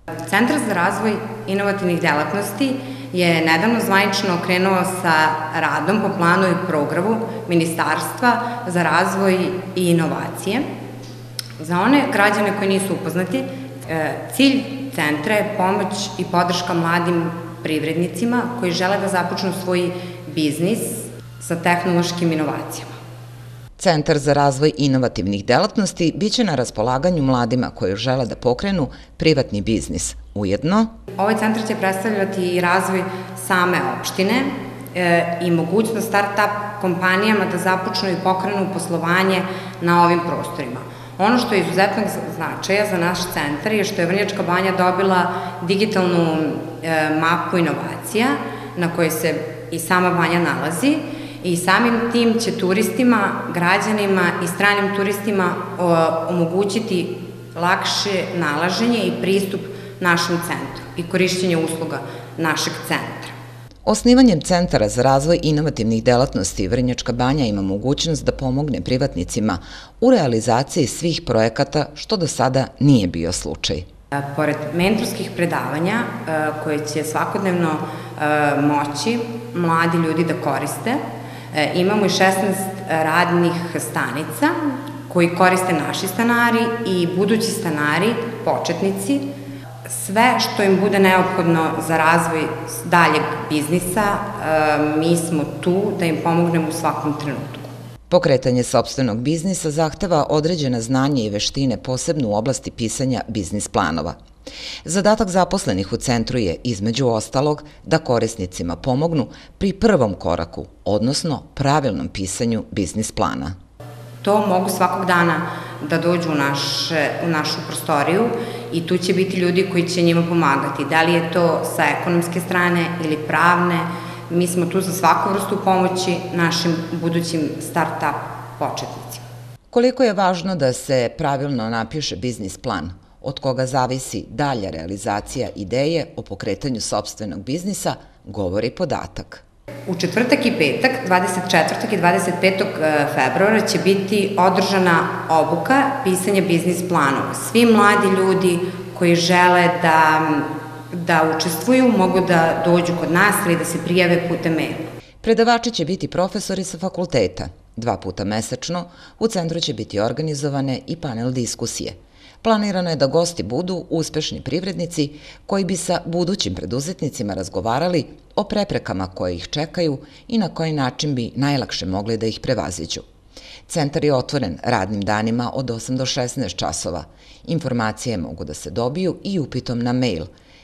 Centar za razvoj inovativnih delatnosti je nedavno zvanično krenuo sa radom po planu i programu Ministarstva za razvoj i inovacije. Za one građane koji nisu upoznati, e, cilj centra je pomoć i podrška mladim privrednicima koji žele da započnu svoj biznis sa tehnološkim inovacijama. Centar za razvoj inovativnih delatnosti biće na raspolaganju mladima koji žele da pokrenu privatni biznis. Ujedno, ovaj centar će predstavljati i razvoj same opštine e, i mogućnost start-up kompanijama da započnu i pokrenu poslovanje na ovim prostorima. Ono što je izuzetnog značaja za naš centar je što je Vrnjačka banja dobila digitalnu e, mapu inovacija na kojoj se i sama banja nalazi i samim tim će turistima, građanima i stranim turistima omogućiti lakše nalaženje i pristup našem centru i korišćenje usluga našeg centra. Osnivanjem Centara za razvoj inovativnih delatnosti Vrnjačka banja ima mogućnost da pomogne privatnicima u realizaciji svih projekata, što do sada nije bio slučaj. Pored mentorskih predavanja koje će svakodnevno moći mladi ljudi da koriste, E, imamo i 16 radnih stanica koji koriste naši stanari i budući stanari, početnici, sve što im bude neophodno za razvoj daljeg biznisa, e, mi smo tu da im pomognemo u svakom trenutku. Pokretanje sobstvenog biznisa zahteva određena znanje i veštine posebno u oblasti pisanja biznis planova. Zadatak zaposlenih u centru je, između ostalog, da korisnicima pomognu pri prvom koraku, odnosno pravilnom pisanju biznis plana. To mogu svakog dana da dođu u, naše, u našu prostoriju i tu će biti ljudi koji će njima pomagati. Da li je to sa ekonomske strane ili pravne, mi smo tu za svaku vrstu pomoći našim budućim start-up početnicima. Koliko je važno da se pravilno napiše biznis plan, od koga zavisi dalja realizacija ideje o pokretanju sobstvenog biznisa, govori podatak. U četvrtak i petak, 24. i 25. E, februara će biti održana obuka pisanja biznis planova. Svi mladi ljudi koji žele da, da učestvuju mogu da dođu kod nas ili da se prijave putem maila. Predavači će biti profesori sa fakulteta. Dva puta mesečno u centru će biti organizovane i panel diskusije – Planirano je da gosti budu uspešni privrednici koji bi sa budućim preduzetnicima razgovarali o preprekama koje ih čekaju i na koji način bi najlakše mogli da ih prevaziđu. Centar je otvoren radnim danima od 8 do 16 časova. Informacije mogu da se dobiju i upitom na mail